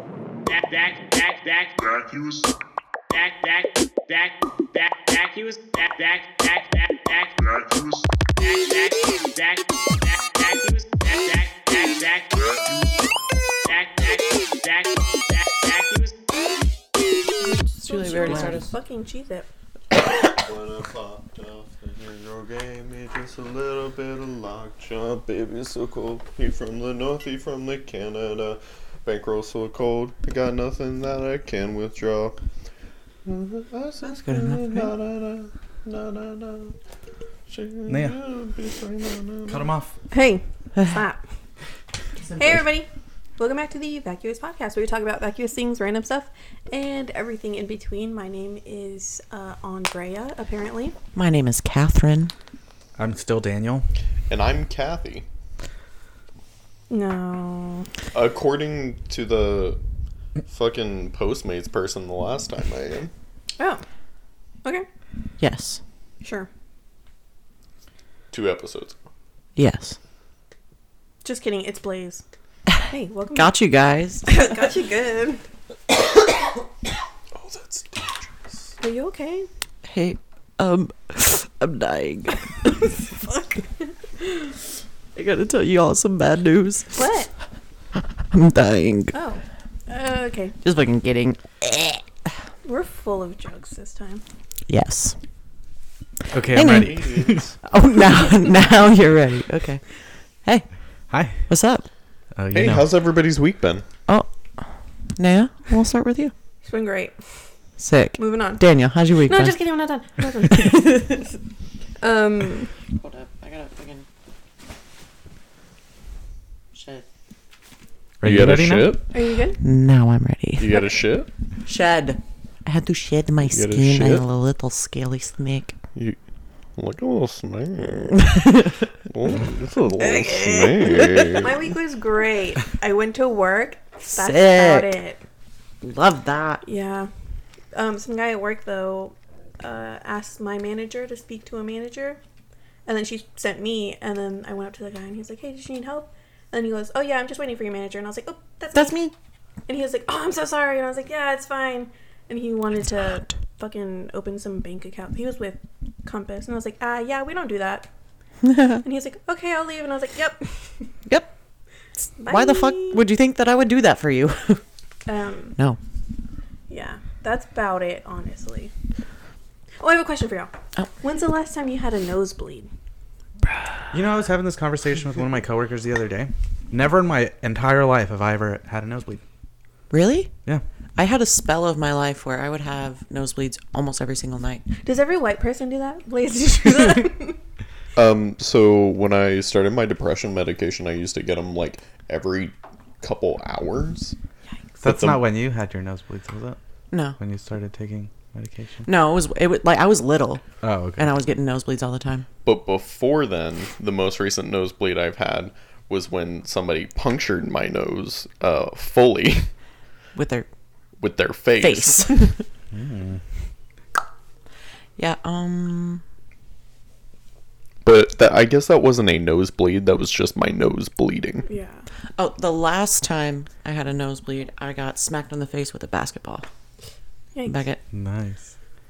back back back vacuous, back back back back back he was back back back back back vacuous, back back back back back he was back back back back vacuous, back back back back back he was It's really weird. It started. Fucking cheese it. When I popped off, the hero gave me just a little bit of lockjaw. Baby, so cold. He from the north, he from the Canada. Bankroll so cold, I got nothing that I can withdraw. That's good enough, Na, na, na, na, na, na. She- Nia. be fine, na, na, na. Cut him off. Hey, stop. hey, everybody. Welcome back to the Vacuous Podcast, where we talk about vacuous things, random stuff, and everything in between. My name is uh, Andrea, apparently. My name is Catherine. I'm still Daniel. And I'm Kathy. No. According to the fucking Postmates person the last time I am. Oh. Okay. Yes. Sure. Two episodes. Yes. Just kidding. It's Blaze. Hey, welcome. Got you guys. back. Got you good. Oh, that's dangerous. Are you okay? hey, um, I'm dying. Fuck. I gotta tell you all some bad news. What? I'm dying. Oh. Okay. Just fucking kidding. We're full of jokes this time. Yes. Okay, I'm Hey, ready. Oh, now, now you're ready. Okay. Hey, Hi. what's up? Uh, you Hey, know. how's everybody's week been? Oh, Naya, we'll start with you. It's been great. Sick. Moving on. Daniel, how's your week No, been? just kidding. I'm not done. I'm not done. um. Hold up. I gotta fucking. Shit. Are you, ready now? Are you good? Now I'm ready. You got a shit? Shed. I had to shed my gotta skin. shed? I'm a little scaly snake. You like a little snake. oh, it's a little snake. My week was great. I went to work. That's Sick. about it. Love that. Yeah. Um, some guy at work though uh, asked my manager to speak to a manager, and then she sent me. And then I went up to the guy and he's like, "Hey, did you need help?" And he goes, "Oh yeah, I'm just waiting for your manager." And I was like, "Oh, that's That's me." me. And he was like, "Oh, I'm so sorry." And I was like, "Yeah, it's fine." And he wanted to fucking open some bank account. He was with Compass, and I was like, "Ah, yeah, we don't do that." and he's like, "Okay, I'll leave." And I was like, "Yep." Yep. Why the fuck Bye. would you think that I would do that for you? Um, no. yeah, that's about it, honestly. Oh, I have a question for y'all. Oh. When's the last time you had a nosebleed? You know, I was having this conversation with one of my coworkers the other day. Never in my entire life have I ever had a nosebleed. Really? Yeah. I had a spell of my life where I would have nosebleeds almost every single night. Does every white person do that? Blaze, did you do that? Um, so when I started my depression medication, I used to get them like every couple hours. That's the- not when you had your nosebleeds, was it? No. When you started taking medication? No, it was it was like I was little Oh, okay. and I was getting nosebleeds all the time. But before then, the most recent nosebleed I've had was when somebody punctured my nose uh, fully With their with their face. face. yeah, um But that, I guess that wasn't a nosebleed. That was just my nose bleeding. yeah. oh the last time I had a nosebleed, I got smacked on the face with a basketball. Yikes. Back at nice.